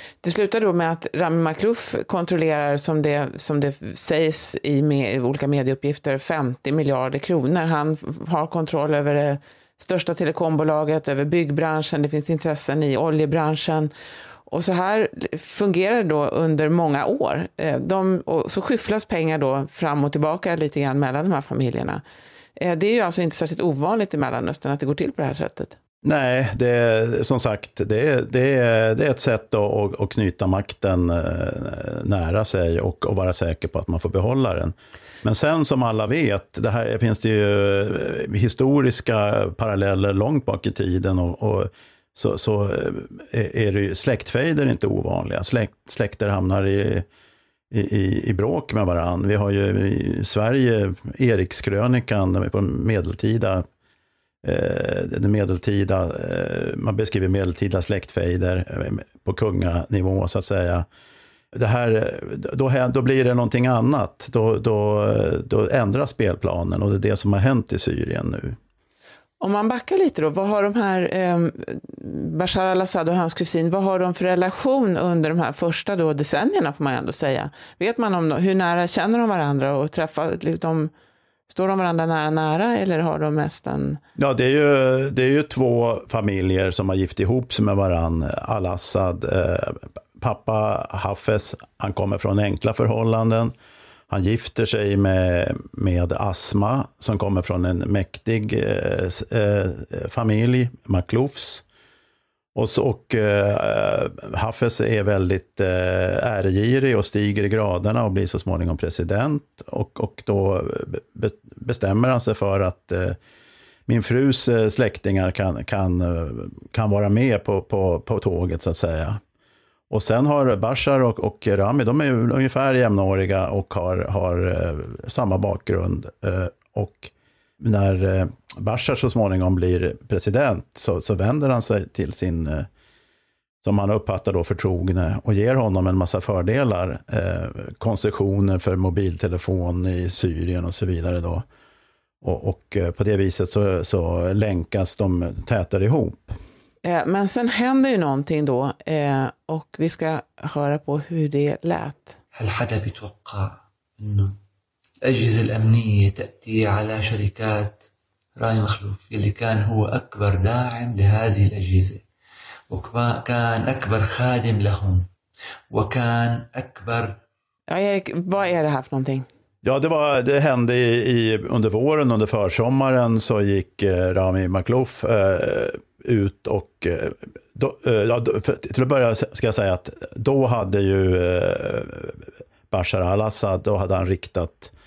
Det slutar då med att Rami Maklouf kontrollerar, som det, som det sägs i med, olika medieuppgifter, 50 miljarder kronor. Han har kontroll över det största telekombolaget, över byggbranschen, det finns intressen i oljebranschen. Och så här fungerar det då under många år. Eh, de, och så skyfflas pengar då fram och tillbaka lite grann mellan de här familjerna. Eh, det är ju alltså inte särskilt ovanligt i Mellanöstern att det går till på det här sättet. Nej, det är som sagt det är, det är, det är ett sätt att, att knyta makten eh, nära sig och, och vara säker på att man får behålla den. Men sen som alla vet, det här finns det ju eh, historiska paralleller långt bak i tiden. och, och så, så eh, är det ju, släktfejder inte ovanliga. Släkt, släkter hamnar i, i, i bråk med varandra. Vi har ju i Sverige Erikskrönikan på medeltida Eh, den medeltida, eh, man beskriver medeltida släktfejder eh, på kunganivå så att säga. Det här, då, då blir det någonting annat. Då, då, då ändras spelplanen och det är det som har hänt i Syrien nu. Om man backar lite då, vad har de här, eh, Bashar al-Assad och hans kusin, vad har de för relation under de här första då decennierna får man ändå säga? Vet man om hur nära känner de varandra och träffar, liksom, Står de varandra nära nära eller har de mest en... Ja, det är ju, det är ju två familjer som har gift ihop sig med varandra. Al-Assad, eh, pappa Hafez, han kommer från enkla förhållanden. Han gifter sig med, med Asma som kommer från en mäktig eh, eh, familj, Makloufs. Och, så, och eh, Hafez är väldigt eh, äregirig och stiger i graderna och blir så småningom president. Och, och då eh, be, bestämmer han sig för att eh, min frus eh, släktingar kan, kan, eh, kan vara med på, på, på tåget så att säga. Och sen har Bashar och, och Rami, de är ungefär jämnåriga och har, har samma bakgrund. Och när eh, Bashar så småningom blir president så, så vänder han sig till sin, eh, som han uppfattar då förtrogne, och ger honom en massa fördelar. Eh, koncessioner för mobiltelefon i Syrien och så vidare. Då. Och, och eh, på det viset så, så länkas de tätare ihop. Men sen händer ju någonting då och vi ska höra på hur det lät. الاجهزه الامنيه تاتي على شركات راي مخلوف اللي كان هو اكبر داعم لهذه الاجهزه وكان اكبر خادم لهم وكان اكبر Ja, Erik, vad är det här för någonting? Ja, det, var, det hände i, i, under våren, under försommaren, så gick eh, Rami Maklouf eh, ut och... Eh, då, eh, ja, till att börja ska jag säga att då hade ju eh, Bashar al-Assad, då hade han riktat